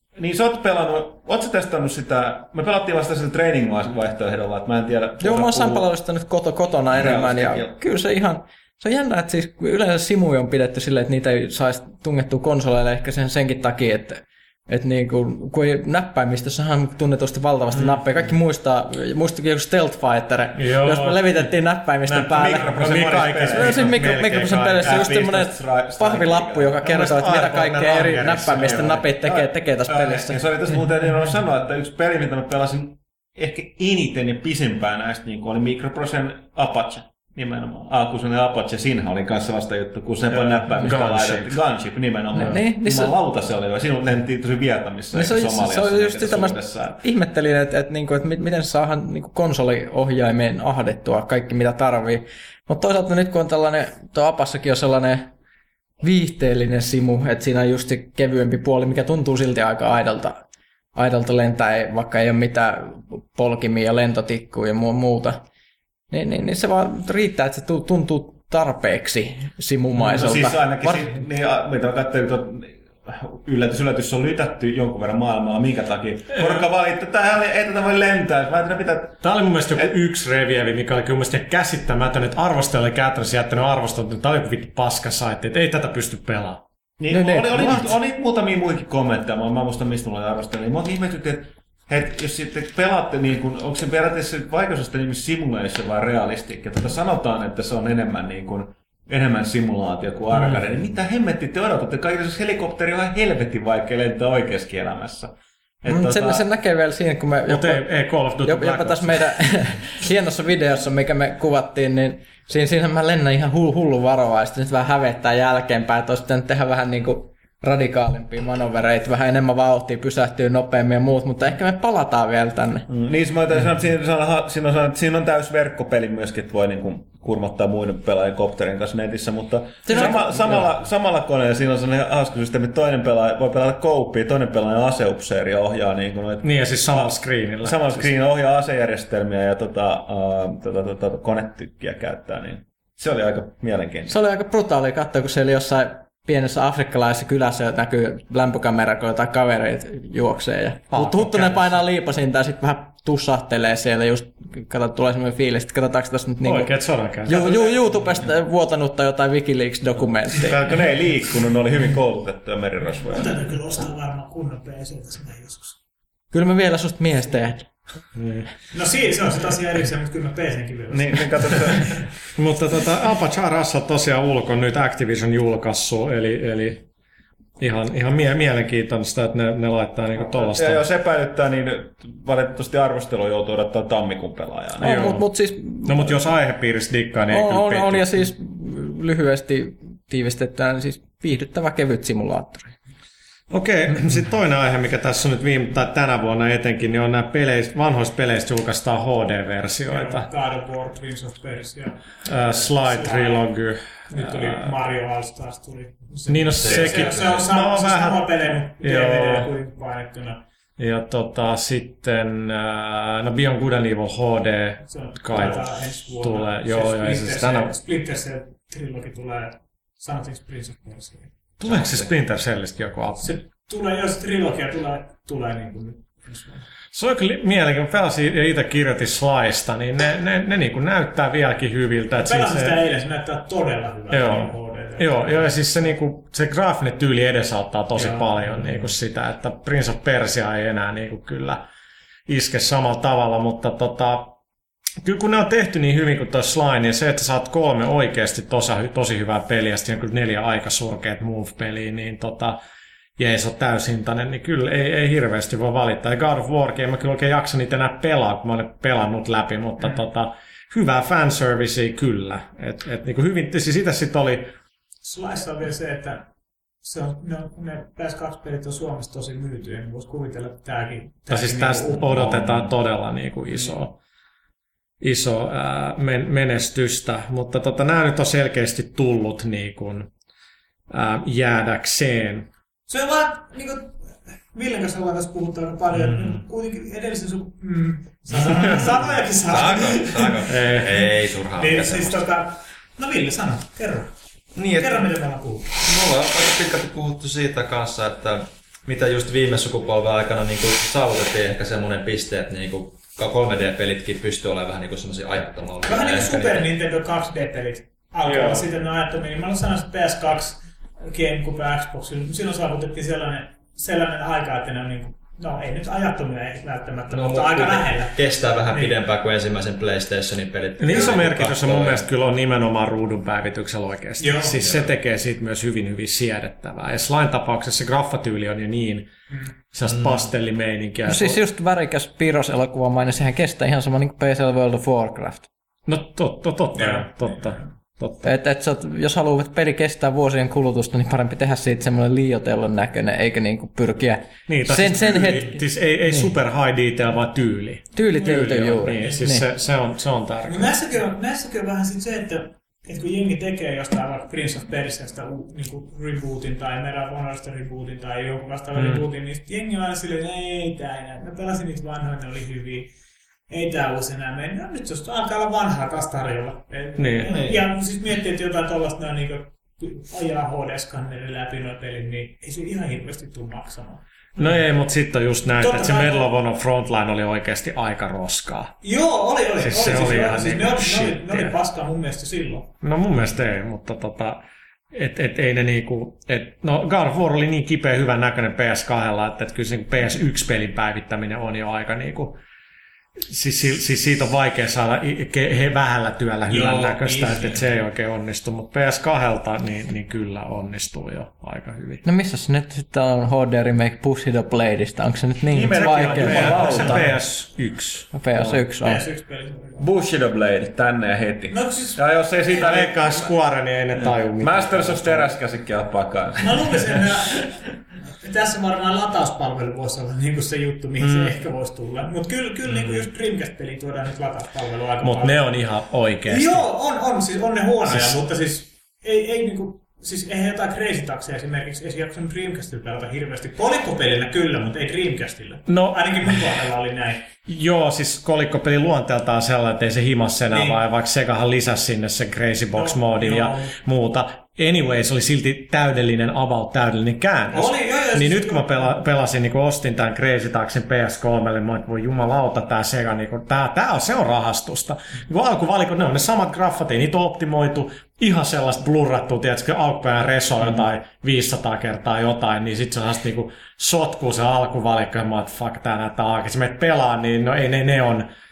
niin sä oot pelannut, oot sä testannut sitä, me pelattiin vasta sillä training-vaihtoehdolla, että mä en tiedä. joo, mä oon sampalailu sitä nyt koto, kotona enemmän ja Joo. kyllä se ihan, se on jännä, että siis yleensä simuja on pidetty silleen, että niitä ei saisi tungettua konsoleille ehkä sen, senkin takia, että että niin kuin, kun ei näppäimistössä on tunnetusti valtavasti mm. nappeja. Kaikki muistaa, muistakin joku Stealth Fighter, Joo. jos me levitettiin näppäimistön Näppä- päälle. kaikessa. No siis mikro, mikroprosen kaikessa. pelissä just semmoinen 15 pahvilappu, joka kertoo, että mitä kaikkea eri näppäimistön joo. napit tekee, tekee tässä pelissä. Ja se oli tässä muuten niin sanoa, että yksi peli, mitä mä pelasin ehkä eniten ja pisimpään näistä, niin oli Microprosen Apache. Nimenomaan. Ah, kun sellainen Apache Sinha oli kanssa vasta juttu, kun sen voi näppäimistä laitettiin. Gunship nimenomaan. Niin, niin se- Jumalauta se oli. Sinun lentiin tosi Vietnamissa, Niin se, on- se, Somaliassa. on just sitä, mä ihmettelin, että, että, niinku, että mi- miten saadaan niinku konsoliohjaimeen ahdettua kaikki mitä tarvii. Mutta toisaalta nyt kun on tällainen, tuo Apassakin on sellainen viihteellinen simu, että siinä on just se kevyempi puoli, mikä tuntuu silti aika aidolta, aidolta lentää, vaikka ei ole mitään polkimia ja lentotikkuja ja mu- muuta. Niin, niin, niin se vaan riittää, että se tu- tuntuu tarpeeksi simumaiselta. No siis ainakin, Var- si- niin, mitä mä katsoin, yllätys, yllätys, on lytätty jonkun verran maailmalla, minkä takia. Porukka valitti, että tää ei tätä voi lentää. Mä ajattelin, mitä... Tämä oli mun mielestä joku yksi revievi, mikä oli kyllä mun käsittämätön, että arvostaja oli käytännössä jättänyt arvostelun, että tämä oli joku vittu paskasaitti, että ei tätä pysty pelaamaan. Niin, Niin, oli, niin. oli, oli, oli, muutamia muihinkin kommentteja, mä en muista mistä mulla oli arvostelua. Niin mä ihmetytti, että et, jos sitten pelaatte, niin kun, onko se periaatteessa vaikeusaste niin simulation vai realistikki? Tota sanotaan, että se on enemmän, niin kun, enemmän simulaatio kuin arcade. Mm. Niin mitä hemmetti te odotatte? Kaikilla se helikopteri on ihan helvetin vaikea lentää oikeassa elämässä. Et, Mm, tota, sen, sen näkee vielä siinä, kun me Mutta ei, ei Call of Duty Jopa, jopa tässä meidän hienossa videossa, mikä me kuvattiin, niin siinä, siinä mä lennän ihan hullu, hullu varovaisesti. Nyt vähän hävettää jälkeenpäin, että olisi pitänyt tehdä vähän niin kuin radikaalimpia manovereita, vähän enemmän vauhtia, pysähtyy nopeammin ja muut, mutta ehkä me palataan vielä tänne. Mm, niin, se mä sanoa, että siinä, on, siinä, on, siinä on täys verkkopeli myöskin, että voi niin kuin, kurmottaa muiden pelaajien kopterin kanssa netissä, mutta on- sama, samalla, samalla koneella siinä on sellainen hauska systeemi, että toinen pelaaja voi pelata kouppia, toinen pelaaja aseupseeri ja ohjaa niin kuin Niin ja siis samalla screenillä. Samalla screen ohjaa asejärjestelmiä ja tota, uh, tota, tota, konetykkiä käyttää, niin se oli aika mielenkiintoista. Se oli aika brutaali katsoa, kun se oli jossain pienessä afrikkalaisessa kylässä näkyy lämpökamera, kun jotain kavereita juoksee. Ja Huttunen painaa liipasinta ja sitten vähän tussahtelee siellä. Just, kato, tulee semmoinen fiilis, että katsotaanko tässä nyt niinku, Oikeet sodankäynti. ju, ju, YouTubesta vuotanutta jotain Wikileaks-dokumenttia. Kun ne ei liikkunut, ne oli hyvin koulutettuja merirosvoja. Täytyy kyllä ostaa varmaan kunnon PC tässä näin joskus. Kyllä mä vielä susta mies teen. No siinä se on sitten asia erikseen, mutta kyllä mä PCnkin vielä. Niin, niin Mutta tota, Apache RS on tosiaan ulkon nyt Activision julkaissut, eli, eli ihan, ihan mie- mielenkiintoista, että ne, ne laittaa niinku tollasta. ja jos epäilyttää, niin valitettavasti arvostelu joutuu odottaa tammikuun pelaajaa. On, Joo. mut, mut siis No mutta jos aihepiiristä dikkaa, niin ei on, kyllä on, on, ja siis lyhyesti tiivistettynä, niin siis viihdyttävä kevyt simulaattori. Okei, sitten toinen aihe, mikä tässä on nyt viime, tai tänä vuonna etenkin, niin on nämä peleistä, vanhoista peleistä julkaistaan HD-versioita. God of War, Prince of Persia. Uh, Sly Trilogy. Nyt tuli Mario All Stars tuli. Se, Niin no se, sekin. se, se on sama, No, se vähän- sama peli, mutta Joo. DVD kuitenkin painettuna. Ja tota, sitten, uh, no Beyond Good and Evil HD Se on kai tulee. Joo, joo, ja siis tänä, Splinter, Cell trilogi tulee, sanottiinko Prince of Persia? Tuleeko se Splinter Cellistäkin joku appi? Se tulee, jos trilogia tulee, tulee niin kuin. Se on kyllä mielenkiintoinen. Pelasin ja itse kirjoitin Slysta, niin ne, ne, ne niin kuin näyttää vieläkin hyviltä. että Pelasin siis sitä eilen, se näyttää todella hyvältä. Joo. niin HD. Joo, joo, ja siis se, niinku, se graafinen tyyli edesauttaa tosi Joo. paljon niinku sitä, että Prince of Persia ei enää niinku kyllä iske samalla tavalla, mutta tota, kyllä kun ne on tehty niin hyvin kuin toi Sly, niin se, että saat kolme oikeasti tosi, tosi hyvää peliä, ja sitten on kyllä neljä aika surkeat move-peliä, niin tota, ja ei se ole täysintainen, niin kyllä ei, ei hirveästi voi valittaa. Ja God of War, en mä kyllä oikein jaksa niitä enää pelaa, kun mä olen pelannut läpi, mutta mm. tota, hyvää fanservicea kyllä. Et, et, niin kuin hyvin, siis sitä sitten oli, Slice on vielä se, että se on, ne, on, ne PS2-pelit on Suomessa tosi myytyjä, niin voisi kuvitella, että tämäkin... Ja siis tästä odotetaan todella niin kuin iso, iso ää, men- menestystä, mutta tota, nämä nyt on selkeästi tullut niin kuin, ää, jäädäkseen. Se on vaan, niin kuin, Villen kanssa ollaan tässä puhuttu aika paljon, mm. kuitenkin edellisen sun... Mm, sano- sanojakin saa. Saako? Saako? Ei. Ei turhaa. Niin, siis tota... No Ville, sano, kerro. Niin, että Kerro, mitä me ollaan puhuttu. mulla on aika pitkälti puhuttu siitä kanssa, että mitä just viime sukupolven aikana niin kuin saavutettiin ehkä semmoinen piste, että niin kuin 3D-pelitkin pystyy olemaan vähän niin kuin semmoisia ajattomia. Vähän niin kuin Super Nintendo 2D-pelit alkoi Joo. olla sitten ne ajattomia. Niin Mä olen sanonut, että PS2, GameCube ja Xbox, silloin saavutettiin sellainen, sellainen aika, että ne on niin kuin, no ei nyt ajattomia ei välttämättä, no, mutta aika lähellä. Kestää vähän Niin. pidempään kuin ensimmäisen PlayStationin pelit. Niin iso merkitys mun mielestä kyllä on nimenomaan ruudun päivityksellä oikeasti. Joo. siis se tekee siitä myös hyvin hyvin siedettävää. Ja Slime tapauksessa se graffatyli on jo niin mm. sellaista mm. pastellimeininkiä. No siis just värikäs piirroselokuva maine, sehän kestää ihan sama niin kuin PCL World of Warcraft. No totta, totta, Joo. totta, totta. Et, et sä oot, jos haluat, että peli kestää vuosien kulutusta, niin parempi tehdä siitä semmoinen liiotellon näköinen, eikä niinku pyrkiä Niin, sen, siis sen tyyli, het, siis ei, ei super high detail, vaan tyyli. tyylitelty Tyyli on- juuri. Niin, siis Se, se, on, se on tärkeää. No näissäkin on, näissäkin on vähän sit se, että, että kun jengi tekee jostain vaikka Prince of Persiasta niin rebootin tai Medal of Honorista rebootin tai jonkun vastaavan Mm. rebootin, niin jengi on aina silleen, että ei tää enää. Mä pelasin niitä vanhoja, ne oli hyviä. Ei tää uusi enää mene. No nyt jos alkaa olla vanhaa taas tarjolla. Et- Niin. et- Ja siis miettii, että jotain tollaista noin niinku ajaa HD-skanneri läpi noin pelit, niin ei se ihan hirveästi tule maksamaan. No ei, mutta sitten on just näin, Totta että se. Medal of Honor Frontline oli oikeasti aika roskaa. Joo, oli, oli. Siis oli, se oli joo, ihan siis ne, niinku oli, ne, oli, ne oli paskaa mun mielestä silloin. No mun mielestä ei, mutta tota, et, et ei ne niinku, et, no God of War oli niin kipeä hyvän näköinen PS2, että, et kyllä se niinku PS1-pelin päivittäminen on jo aika niinku, siis, si- siis siitä on vaikea saada he vähällä työllä hyvän Joo, näköistä, niin. että et se ei oikein onnistu, mutta PS2 niin, niin kyllä onnistuu jo aika hyvin. No missä se nyt sitten on HD Remake Push the Bladeista? Onko se nyt niin Nimelläkin vaikea? on jumalauta. Se PS1. PS1 on. PS1-peli. Bushido Blade, tänne ja heti. No siis Ja jos ei siitä Leikkaa Square, niin ei ne taju mitään. Masters of teräskäsikki ottaa kanssa. Mä luulisin, että tässä varmaan latauspalvelu voisi olla niin se juttu, mihin mm. se ehkä voisi tulla. Mutta kyllä, kyllä mm. niin just Dreamcast-peliin tuodaan nyt latauspalvelu aika Mutta ne on ihan oikeesti. Joo, on, on, siis on ne huonoja, Siis- mutta siis ei, ei niinku, siis eihän jotain Crazy Taxia esimerkiksi ei jaksanut Dreamcastilla pelata hirveästi. Polikkopelillä kyllä, mutta ei Dreamcastilla. No- Ainakin mun kohdalla oli näin. Joo, siis kolikkopeli luonteeltaan sellainen, että ei se himas enää, Niin. niin. vaan vaikka Segahan lisäsi sinne sen Crazy Box Joo, moodin ja joo. muuta. Anyway, se oli silti täydellinen about, täydellinen käännös. Oli, joo, niin siis nyt kun mä pela, pelasin, niin kun ostin tämän Crazy Taxin PS3, mä että voi jumalauta, tää Sega, niin kun, tää, tää on, se on rahastusta. Niin kun alkuvalikot, ne on ne samat graffat, ei niitä optimoitu, ihan sellaista blurrattua, tiedätkö, alkupäivän reso Mm. jotain 500 kertaa jotain, niin sit se on niinku sotkuu se alkuvalikko, ja mä oon, että fuck, tää näyttää aikeasti. Meet pelaa, niin no ei ne neon,